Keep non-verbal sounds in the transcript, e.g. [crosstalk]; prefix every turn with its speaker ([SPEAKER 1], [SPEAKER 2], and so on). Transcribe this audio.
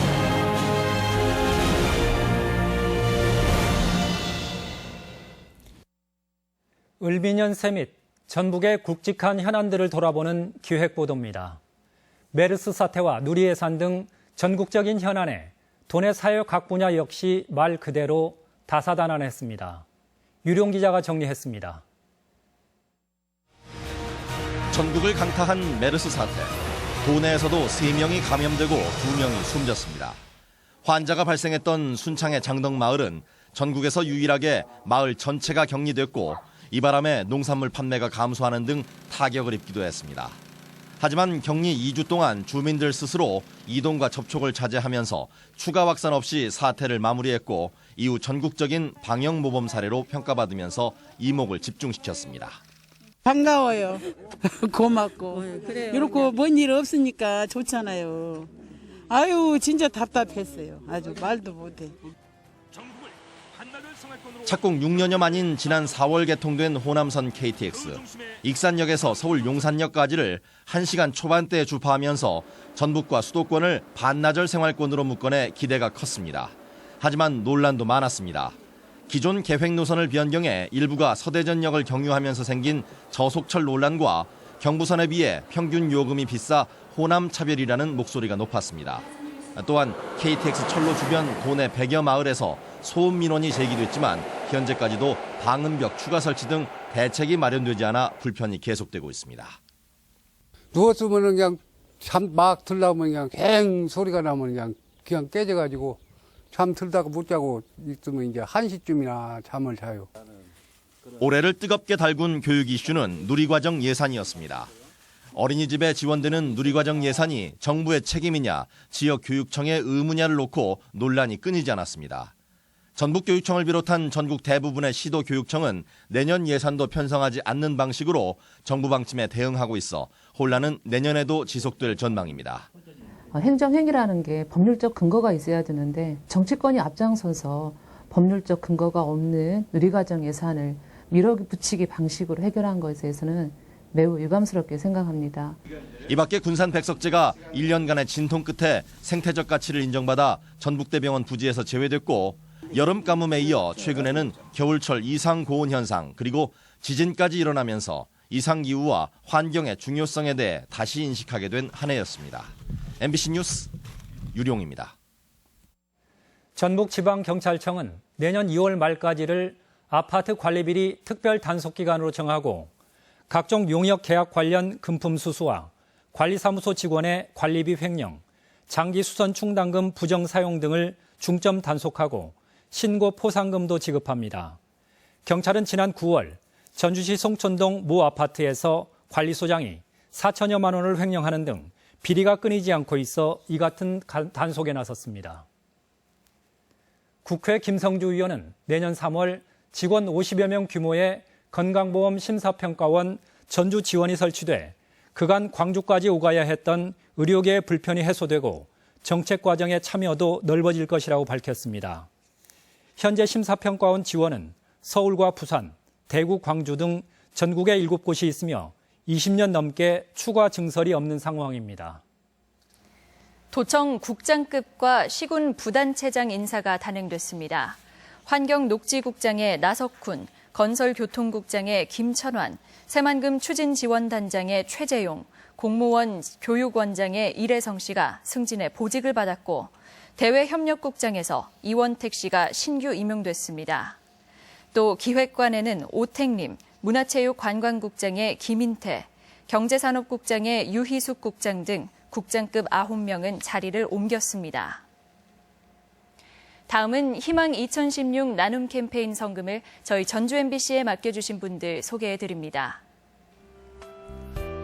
[SPEAKER 1] 을미년 새밑 전북의 굵직한 현안들을 돌아보는 기획보도입니다. 메르스 사태와 누리예산 등 전국적인 현안에 도내 사회 각 분야 역시 말 그대로 다사다난했습니다. 유룡 기자가 정리했습니다.
[SPEAKER 2] 전국을 강타한 메르스 사태. 도내에서도 3명이 감염되고 2명이 숨졌습니다. 환자가 발생했던 순창의 장덕 마을은 전국에서 유일하게 마을 전체가 격리됐고 이 바람에 농산물 판매가 감소하는 등 타격을 입기도 했습니다. 하지만 격리 2주 동안 주민들 스스로 이동과 접촉을 자제하면서 추가 확산 없이 사태를 마무리했고 이후 전국적인 방역 모범 사례로 평가받으면서 이목을 집중시켰습니다.
[SPEAKER 3] 반가워요. [laughs] 고맙고. 이렇게 뭔일 없으니까 좋잖아요. 아유, 진짜 답답했어요. 아주 말도 못해.
[SPEAKER 2] 착공 6년여 만인 지난 4월 개통된 호남선 KTX. 익산역에서 서울 용산역까지를 1시간 초반대에 주파하면서 전북과 수도권을 반나절 생활권으로 묶어내 기대가 컸습니다. 하지만 논란도 많았습니다. 기존 계획 노선을 변경해 일부가 서대전역을 경유하면서 생긴 저속철 논란과 경부선에 비해 평균 요금이 비싸 호남 차별이라는 목소리가 높았습니다. 또한 KTX 철로 주변 도내 100여 마을에서 소음 민원이 제기됐지만 현재까지도 방음벽 추가 설치 등 대책이 마련되지 않아 불편이 계속되고 있습니다.
[SPEAKER 4] 누웠으면 그냥 잠막 들라면 그냥 갱 소리가 나면 그냥 그냥 깨져가지고 잠 들다가 못 자고 있으면 이제 1시쯤이나 잠을 자요.
[SPEAKER 2] 올해를 뜨겁게 달군 교육 이슈는 누리과정 예산이었습니다. 어린이집에 지원되는 누리과정 예산이 정부의 책임이냐, 지역교육청의 의무냐를 놓고 논란이 끊이지 않았습니다. 전북교육청을 비롯한 전국 대부분의 시도교육청은 내년 예산도 편성하지 않는 방식으로 정부 방침에 대응하고 있어 혼란은 내년에도 지속될 전망입니다.
[SPEAKER 5] 행정행위라는 게 법률적 근거가 있어야 되는데 정치권이 앞장서서 법률적 근거가 없는 누리과정 예산을 밀어붙이기 방식으로 해결한 것에 대해서는 매우 유감스럽게 생각합니다.
[SPEAKER 2] 이 밖에 군산 백석제가 1년간의 진통 끝에 생태적 가치를 인정받아 전북대병원 부지에서 제외됐고 여름 가뭄에 이어 최근에는 겨울철 이상 고온 현상 그리고 지진까지 일어나면서 이상 기후와 환경의 중요성에 대해 다시 인식하게 된 한 해였습니다. MBC 뉴스 유룡입니다.
[SPEAKER 1] 전북지방경찰청은 내년 2월 말까지를 아파트 관리비리 특별 단속 기간으로 정하고 각종 용역 계약 관련 금품 수수와 관리사무소 직원의 관리비 횡령, 장기 수선 충당금 부정 사용 등을 중점 단속하고 신고 포상금도 지급합니다. 경찰은 지난 9월 전주시 송촌동 모 아파트에서 관리소장이 4천여만 원을 횡령하는 등 비리가 끊이지 않고 있어 이 같은 단속에 나섰습니다. 국회 김성주 의원은 내년 3월 직원 50여 명 규모의 건강보험 심사평가원 전주 지원이 설치돼 그간 광주까지 오가야 했던 의료계의 불편이 해소되고 정책 과정의 참여도 넓어질 것이라고 밝혔습니다. 현재 심사평가원 지원은 서울과 부산, 대구, 광주 등 전국에 7곳이 있으며 20년 넘게 추가 증설이 없는 상황입니다.
[SPEAKER 6] 도청 국장급과 시군 부단체장 인사가 단행됐습니다. 환경녹지국장의 나석훈, 건설교통국장의 김천환, 새만금 추진지원단장의 최재용, 공무원 교육원장의 이래성 씨가 승진해 보직을 받았고 대외협력국장에서 이원택 씨가 신규 임용됐습니다. 또 기획관에는 오택림, 문화체육관광국장의 김인태, 경제산업국장의 유희숙 국장 등 국장급 9명은 자리를 옮겼습니다. 다음은 희망 2016 나눔 캠페인 성금을 저희 전주 MBC에 맡겨주신 분들 소개해 드립니다.